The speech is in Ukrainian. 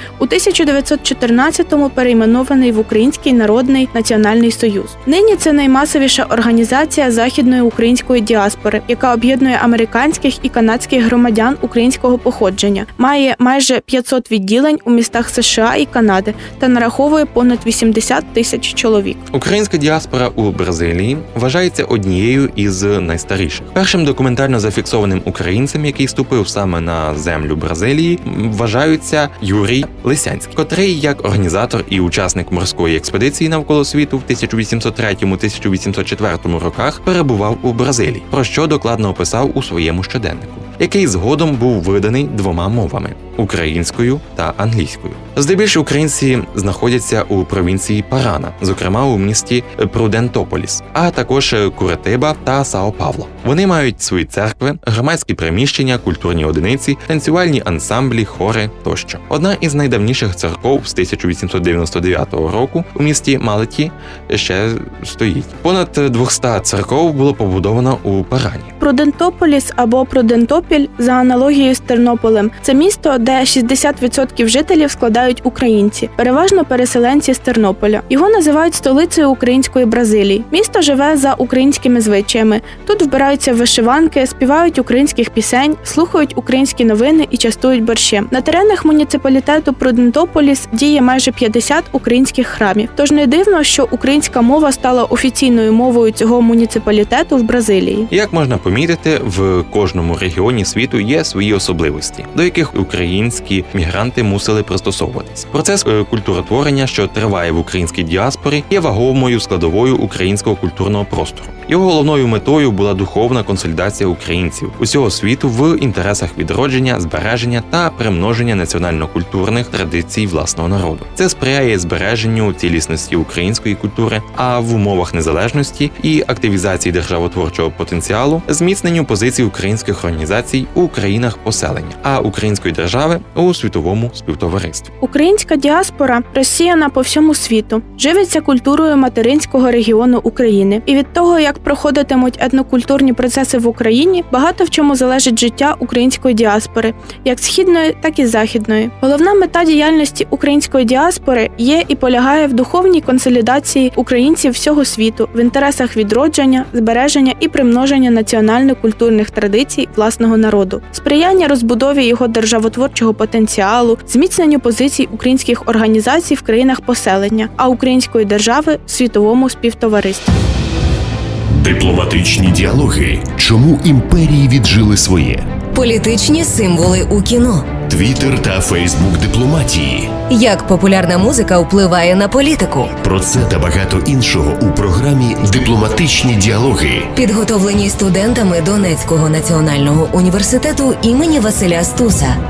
У 1914-му перейменований в Український народний національний союз. Нині це наймасовіша організація західної української діаспори, яка об'єднує американських і канадських громадян українського походження, має майже 500 відділень у містах США і Канади та нараховує понад 80 тисяч чоловік. Українська діаспора у Бразилії вважається однією із найстаріших. Першим документально зафіксованим українцем, який ступив саме на землю Бразилії, вважаються Юрій Лисянський, котрий як організатор і учасник морської експедиції навколо світу в 1803-1804 роках перебував у Бразилії, про що докладно описав у своєму щоденнику. Який згодом був виданий двома мовами українською та англійською. Здебільшого українці знаходяться у провінції Парана, зокрема у місті Прудентополіс. А також е, Куретиба та Сао Павло. Вони мають свої церкви, громадські приміщення, культурні одиниці, танцювальні ансамблі, хори тощо. Одна із найдавніших церков з 1899 року у місті Малеті ще стоїть. Понад 200 церков було побудовано у Парані. Прудентополіс або Прудентопіль за аналогією з Тернополем це місто, де 60% жителів складають українці, переважно переселенці з Тернополя. Його називають столицею української Бразилії. Місто живе за українськими звичаями. Тут вбираються вишиванки, співають українських пісень, слухають українські новини і частують борщем. На теренах муніципалітету Прудентополіс діє майже 50 українських храмів. Тож не дивно, що українська мова стала офіційною мовою цього муніципалітету в Бразилії. Як можна помітити, в кожному регіоні світу є свої особливості, до яких українські мігранти мусили пристосовуватись. Процес е, культуротворення, що триває в українській діаспорі, є вагомою складовою українського культурного простору. Його головною метою була духовна консолідація українців усього світу в інтересах відродження, збереження та примноження національно-культурних традицій власного народу. Це сприяє збереженню цілісності української культури, а в умовах незалежності і активізації державотворчого потенціалу зміцненню позицій українських організацій у країнах поселення, а української держави у світовому співтоваристві. Українська діаспора розсіяна по всьому світу, живиться культурою материнського регіону України. І від того, як проходитимуть етнокультурні процеси в Україні, багато в чому залежить життя української діаспори, як східної, так і західної. Головна мета діяльності української діаспори є і полягає в духовній консолідації українців всього світу в інтересах відродження, збереження і примноження національно-культурних традицій власного народу, сприяння розбудові його державотворчого потенціалу, зміцненню позицій українських організацій в країнах поселення, а української держави в світовому співтоваристві. Дипломатичні діалоги. Чому імперії віджили своє? Політичні символи у кіно. Твіттер та Фейсбук дипломатії. Як популярна музика впливає на політику. Про це та багато іншого у програмі Дипломатичні діалоги Підготовлені студентами Донецького національного університету імені Василя Стуса.